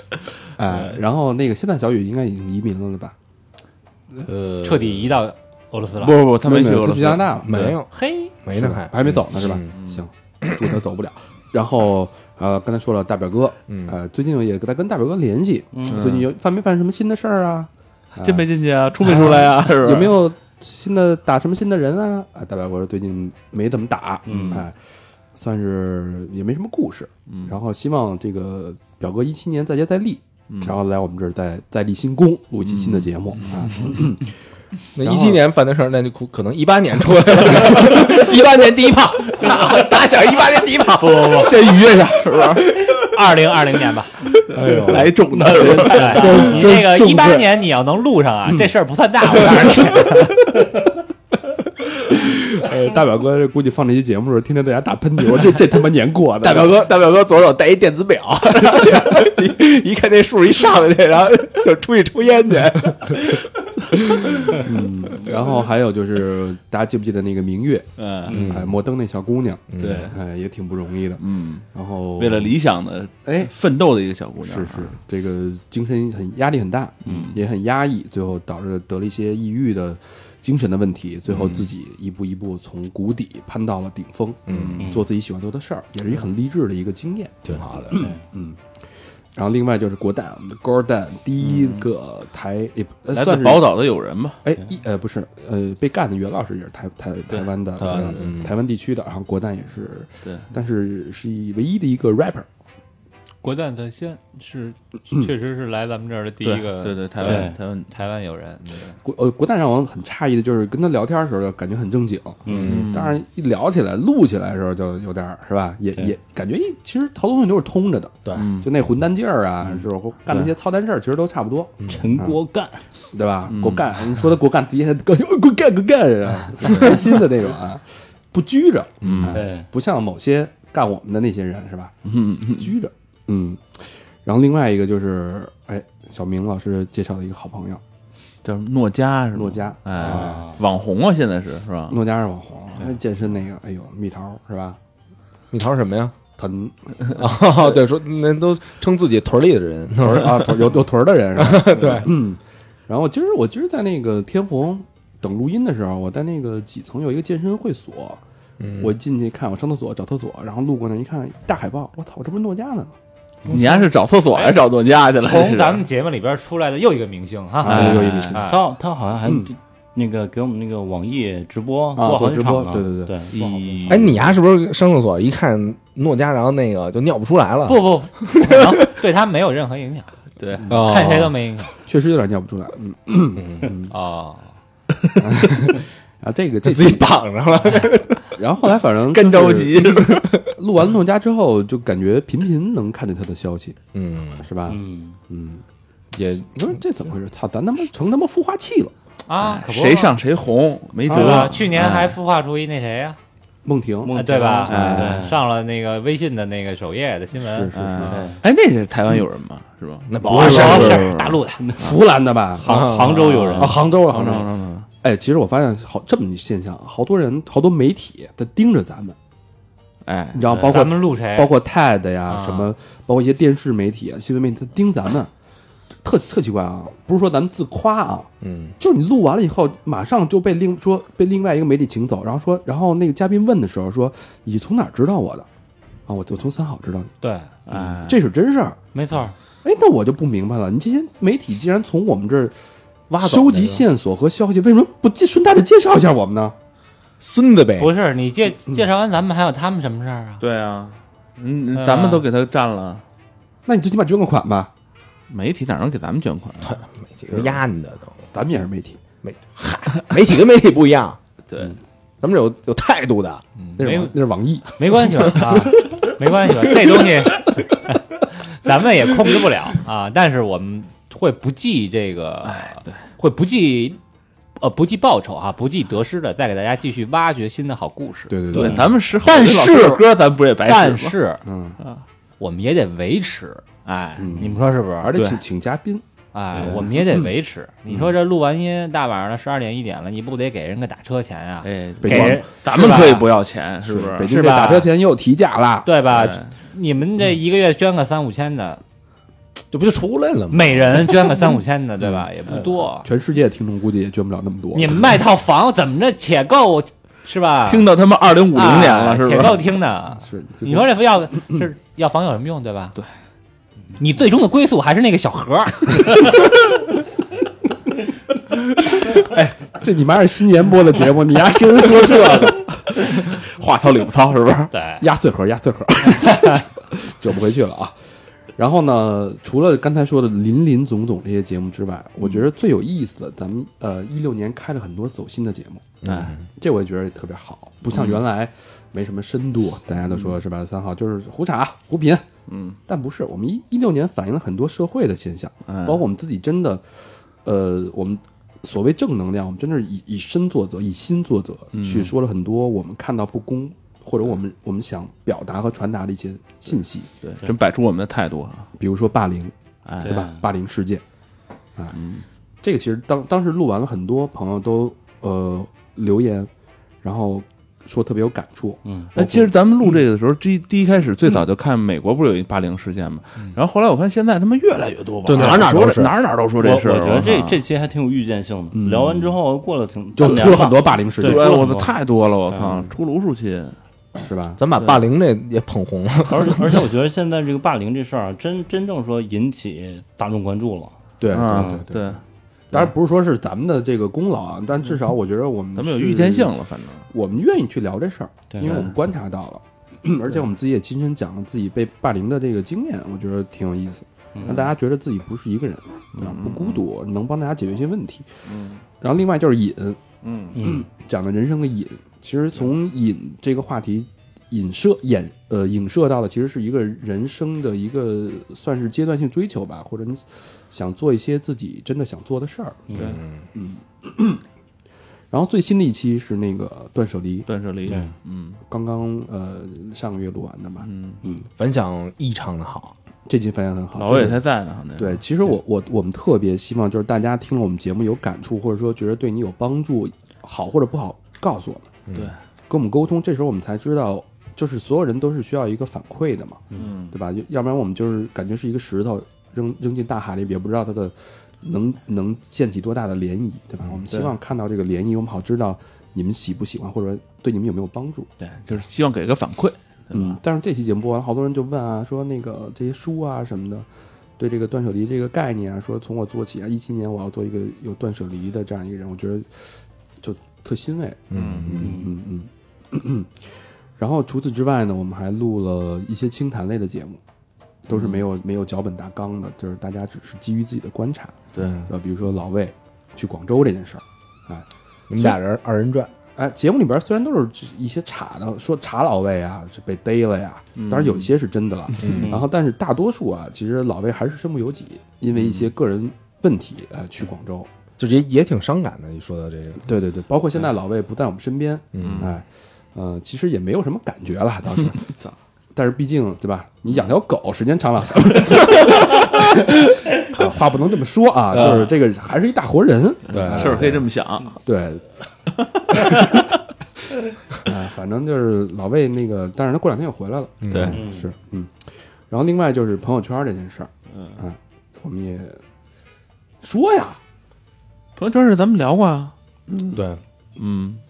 哎，然后那个现在小雨应该已经移民了对吧？呃彻底移到俄罗斯了不。不不，他没去有他俄罗去斯，加拿大了，没有嘿，没呢是还吧还没走呢是吧嗯？行， 祝他走不了。然后呃，刚才说了大表哥，嗯呃，最近也在跟大表哥联系，最近有犯没犯什么新的事儿啊？啊进没进去啊？出没出来啊？是吧？有没有新的打什么新的人啊？啊，大表哥说最近没怎么打，嗯哎，算是也没什么故事。嗯然后希望这个表哥一七年再接再厉，嗯然后来我们这儿再再立新功，录一期新的节目啊。那然一后七年犯的事儿，那就可可能一八年出来了，一八年第一炮，打打响一八年第一炮，先愉悦一下，是吧？二零二零年吧。哎 哎来重的，是吧对，你真那个重一视八年你要能录上啊，这事儿不算大。我告诉你，呃，大表哥这估计放这期节目的时候，天天在家打喷嚏，我说这这他妈年过的。大表哥，大表哥左手戴一电子表， 一一看这数一上去，然后就出去抽烟去。然后还有就是，大家记不记得那个明月？嗯，嗯哎，摩登那小姑娘，对，哎，也挺不容易的。嗯，然后为了理想的哎奋斗的一个小姑娘，啊是是，这个精神很压力很大，嗯也很压抑，最后导致得了一些抑郁的精神的问题，最后自己一步一步从谷底攀到了顶峰，嗯，做自己喜欢做的事儿，也是一很励志的一个经验。嗯挺好的。然后另外就是国蛋，我们的国蛋第一个台也不呃来算自是宝岛的友人吧，哎，一呃不是，呃被干的袁老师也是台台台湾的，台湾的呃嗯台湾地区的，然后国蛋也是，对，但是是一唯一的一个 rapper，国蛋在先是确实是来咱们这儿的第对对对，台湾对台湾，台湾友人，国呃国蛋让我很诧异的就是跟他聊天的时候感觉很正经，嗯，当然一聊起来录起来的时候就有点儿是吧，也也感觉一其实好多东西都是通着的，对嗯就那混蛋劲儿啊，就是干那些操蛋事儿其实都差不多，啊陈国干，嗯对吧？国干，你说他国干，底下还高兴，哎国干国干啊，很开心的那种啊，不拘着，嗯对，不像某些干我们的那些人是吧？嗯，拘着。嗯，然后另外一个就是，哎，小明老师介绍的一个好朋友，叫什么诺佳是吧？诺佳哎，网红啊，现在是是吧？诺佳是网红，他健身那个，哎呦，蜜桃是吧？蜜桃什么呀？臀哦， 对，说那都称自己屯里的人，臀儿 啊，臀有有臀儿的人是吧？对，嗯。 然后今儿我今儿在那个天虹等录音的时候，我在那个几层有一个健身会所，我进去看，我上厕所找厕所，然后路过那一看大海报，我操，我这不是诺佳呢吗？你还是找厕所还是找诺佳去了？这从是咱们节目里边出来的又一个明星哈，哎又一明星哎他他好像还那个给我们那个网易直播啊做好做几直播场呢对对对对做好几场哎，你丫是不是上厕所一看诺家，然后那个就尿不出来了？不不，然后对他没有任何影响，对，哦看谁都没影响。确实有点尿不出来。嗯哦， 啊，这个就这 自己绑上了。 然后后来反正干着，急，录完诺家之后，就感觉频频能看见他的消息，嗯，是吧？嗯，嗯，也我说这怎么回事？操，咱他妈成他妈孵化器了！啊，可不谁上谁红，没对吧？辙。啊啊去年还孵化出一那谁呀，梦婷，哎对吧？哎对上了那个微信的那个首页的新是闻哦是，是，哎，那是台湾有人吗？是吧？那不不是是不不是是大陆的，湖南啊的吧？杭杭州有人啊，杭州了，杭杭州，州。杭州，哎，其实我发现好这么一现象，好多人，好多媒体在盯着咱们，哎你，知道，包括咱们录谁？包括 TED 呀啊，什么，包括一些电视媒体啊、新闻媒体，他盯咱们，特特奇怪啊！不是说咱们自夸啊，嗯，就是你录完了以后，马上就被另说被另外一个媒体请走，然后说，然后那个嘉宾问的时候说，你从哪儿知道我的？啊，我就从三好知道你，对，哎，这是真事儿。没错，哎，那我就不明白了，你这些媒体既然从我们这儿挖走收集那个线索和消息，为什么不介顺带着介绍一下我们呢？孙子呗，不是你介介绍完咱们还有他们什么事儿啊？对啊，嗯，嗯咱们都给他占了，那你最起码捐个款吧，媒体哪能给咱们捐款啊？媒体是压你的都。咱们也是媒体，媒嗨，媒体跟媒体不一 样，对，咱们是有有态度的。那嗯没是有网那是网易，没 关系吧？啊，没关系吧？这东西咱们也控制不了啊，但是我们会不计这个，哎对，会不计呃不计报酬啊，不计得失的，再给大家继续挖掘新的好故事。对对对，咱们是，但是老歌咱不也白但使吗？是嗯我们也得维持，哎，嗯你们说是不是？而且对请请嘉宾，哎，嗯我们也得维持。你说这录完音，大晚上的十二点一点了，你不得给人个打车钱呀？哎，北给京人咱们可以不要，要钱，是不是？北京是这吧打车钱又提价啦，对吧哎？你们这一个月捐个三五千的，这不就出来了吗？每人捐个三五千的，对吧？也不多。全世界听众估计也捐不了那么多。你们卖套房怎么着且够是吧？听到他们二零五零年了，啊是不且是？嗯够听的。是你说这副要这要房有什么用，对吧？对，你最终的归宿还是那个小 盒儿。这你妈是新年播的节目，你丫听人说这个，话糙理不糙，是不是？对，压岁盒压岁 盒，折不回去了啊。然后呢，除了刚才说的林林总总这些节目之外，嗯我觉得最有意思的，咱们呃一六年开了很多走心的节目，哎，这我也觉得特别好，不像原嗯来没什么深度，啊大家都说是吧？三号就是胡扯胡贫，嗯，但不是，我们一一六年反映了很多社会的现象，嗯包括我们自己真的，呃，我们所谓正能量，我们真的是以以身作则，以心作则，嗯去说了很多我们看到不公或者我们我们想表达和传达的一些信息，对，真摆出我们的态度啊！比如说霸凌，哎，嗯对吧？霸凌事件，啊，这个其实当当时录完了，很多朋友都呃留言，然后说特别有感触，嗯，那其实咱们录这个的时候，第一第一开始最早就看美国不是有一霸凌事件嘛，然后后来我看现在他妈越来越多吧，对哪儿哪儿都说这是哪儿哪儿都说我这事儿。我觉得这操这期还挺有预见性的。嗯聊完之后过了挺就出了很，多半霸凌事对件，对，出了我很操，多太多了，我操，出了无数期。是吧？咱把霸凌这也捧红了，年吧而且而且我觉得现在这个霸凌这事儿啊，真真正说引起大众关注了。对啊，对。当然不是说是咱们的这个功劳啊，但至少我觉得我们嗯咱们有是预见性，了，反正我们愿意去聊这事儿，对因为我们观察到了， 而且我们自己也亲身讲了自己被霸凌的这个经验，我觉得挺有意思，让大家觉得自己不是一个人，啊，不孤独，能帮大家解决一些问题。嗯然后另外就是瘾，嗯嗯，讲的人生的瘾，其实从瘾这个话题影射演呃影射到的其实是一个人生的一个算是阶段性追求吧，或者你想做一些自己真的想做的事儿。对嗯然后最新的一期是那个断舍离，断舍离对，嗯刚刚呃上个月录完的嘛，嗯，反响异常的好。这期反响很好。老魏嗯就是才在呢，好像对，其实我我我们特别希望就是大家听了我们节目有感触，或者说觉得对你有帮助，好或者不好，告诉我们，对，跟我们沟通，这时候我们才知道，就是所有人都是需要一个反馈的嘛，嗯，对吧？要要不然我们就是感觉是一个石头扔扔进大海里，也不知道它的能能溅起多大的涟漪，对吧？嗯我们希望看到这个涟漪，我们好知道你们喜不喜欢，或者对你们有没有帮助。对，就是希望给个反馈，对嗯吧？，但是这期节目播完，好多人就问啊，说那个这些书啊什么的，对这个断舍离这个概念啊，说从我做起啊，一七年我要做一个有断舍离的这样一个人，我觉得就特欣慰。嗯嗯嗯。然后除此之外呢，我们还录了一些清谈类的节目，都嗯是没有没有脚本大纲的，就是大家只是基于自己的观察，对，呃，比如说老魏去广州这件事儿，你们俩人二人转，哎，节目里边虽然都是一些查的，说查老魏啊，是被逮了呀，当然有一些是真的了，嗯然后但是大多数啊，其实老魏还是身不由己，因为一嗯些个人问题呃去广州，就也也挺伤感的。一说到这个，对对对，包括现在老魏不在我们身边，嗯哎，呃，其实也没有什么感觉了，倒 是，但是毕竟对吧？你养条狗时间长 了，啊话不能这么说啊，嗯就是这个还是一大活人，对事儿可以这么想，对。 哎，反正就是老魏那个，但是他过两天又回来了。对哎嗯是嗯。然后另外就是朋友圈这件事儿，嗯，哎，我们也说呀，朋友圈是咱们聊过啊，对， 嗯，